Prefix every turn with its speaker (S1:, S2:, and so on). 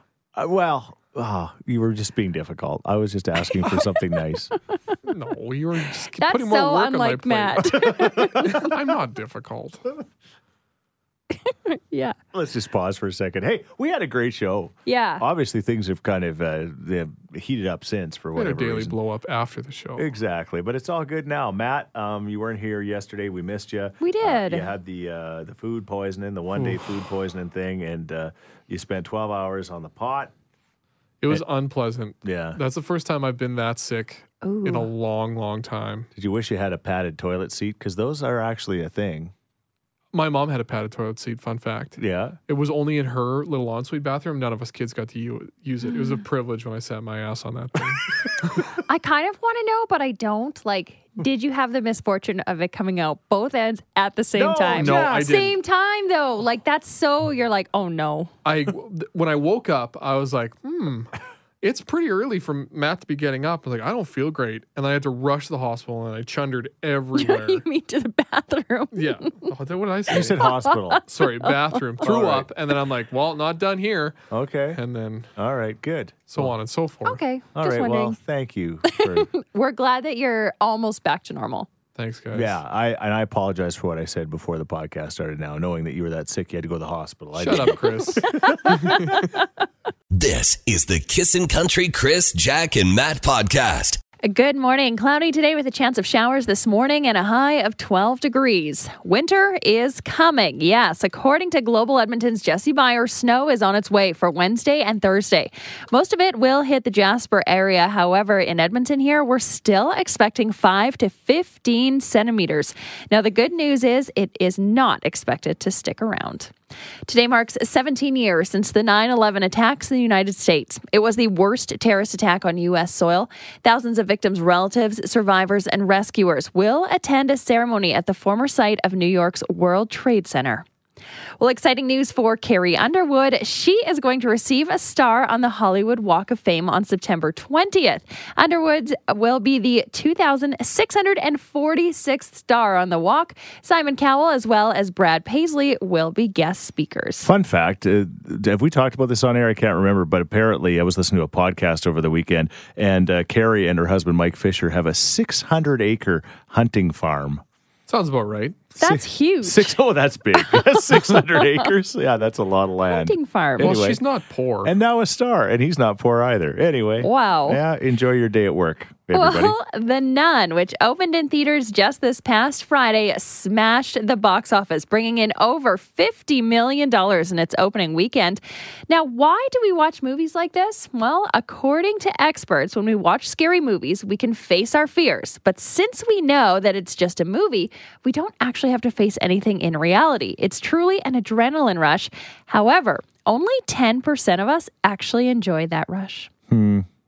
S1: Uh, well, ah, you were just being difficult. I was just asking for something nice.
S2: No, you were just
S3: That's
S2: putting more
S3: so
S2: work
S3: unlike
S2: on my
S3: Matt.
S2: plate. I'm not difficult.
S3: yeah.
S1: Let's just pause for a second. Hey, we had a great show.
S3: Yeah.
S1: Obviously, things have kind of uh, they've heated up since for
S2: We had a
S1: whatever
S2: daily
S1: reason.
S2: blow up after the show.
S1: Exactly, but it's all good now. Matt, um, you weren't here yesterday. We missed you.
S3: We did.
S1: you had the uh, the food poisoning, the one day food poisoning thing, and uh, you spent twelve hours on the pot.
S2: It was unpleasant.
S1: Yeah.
S2: That's the first time I've been that sick in a long, long time.
S1: Did you wish you had a padded toilet seat? Because those are actually a thing.
S2: My mom had a padded toilet seat, fun fact.
S1: Yeah.
S2: It was only in her little ensuite bathroom. None of us kids got to u- use it. It was a privilege when I sat my ass on that thing.
S3: I kind of want to know, but I don't. Like, did you have the misfortune of it coming out both ends at the same
S1: No,
S3: time?
S2: no, I didn't.
S3: Same time though. Like that's so you're like, oh no.
S2: I when I woke up, I was like, hmm, it's pretty early for Matt to be getting up. I was like, I don't feel great, and I had to rush to the hospital, and I chundered everywhere.
S3: you mean to the bathroom?
S2: yeah, oh, what did I say?
S1: You said hospital.
S2: Sorry,
S3: Oh.
S2: bathroom, threw
S1: right.
S2: up, and then I'm like, well, not done here,
S1: Okay.
S2: and then
S1: All right. Good.
S2: so on and so forth.
S3: Okay.
S1: All
S3: just
S1: right.
S3: wondering.
S1: Well, thank you. For,
S3: We're glad that you're almost back to normal.
S2: Thanks, guys.
S1: yeah, I and I apologize for what I said before the podcast started. Now, knowing that you were that sick, you had to go to the hospital. I
S2: Shut
S1: did-
S2: up, Chris.
S4: This is the Kissin' Country Chris, Jack, and Matt podcast.
S3: Good morning. Cloudy today with a chance of showers this morning and a high of 12 degrees. Winter is coming. Yes, according to Global Edmonton's Jesse Meyer, snow is on its way for Wednesday and Thursday. Most of it will hit the Jasper area. However, in Edmonton here, we're still expecting 5 to 15 centimeters. Now, the good news is it is not expected to stick around. Today marks 17 years since the 9 11 attacks in the United States. It was the worst terrorist attack on U.S. soil. Thousands of victims' relatives, survivors, and rescuers will attend a ceremony at the former site of New York's World Trade Center. Well, exciting news for Carrie Underwood. She is going to receive a star on the Hollywood Walk of Fame on September 20th. Underwood will be the 2,646th star on the walk. Simon Cowell, as well as Brad Paisley, will be guest speakers.
S1: Fun fact: uh, Have we talked about this on air? I can't remember, but apparently, I was listening to a podcast over the weekend, and uh, Carrie and her husband Mike Fisher have a 600-acre hunting farm.
S2: Sounds about right.
S3: That's
S1: Six-
S3: huge.
S1: Six oh, that's big. Six hundred acres. Yeah, that's a lot of land.
S3: hunting farm.
S2: Well,
S1: Anyway.
S2: she's not poor.
S1: And now a star, and he's not poor either. Anyway,
S3: Wow.
S1: Yeah, enjoy your day at work, everybody.
S3: Well, The Nun, which opened in theaters just this past Friday, smashed the box office, bringing in over $50 million in its opening weekend. Now, why do we watch movies like this? Well, according to experts, when we watch scary movies, we can face our fears. But since we know that it's just a movie, we don't actually have to face anything in reality. It's truly an adrenaline rush. However, only 10% of us actually enjoy that rush.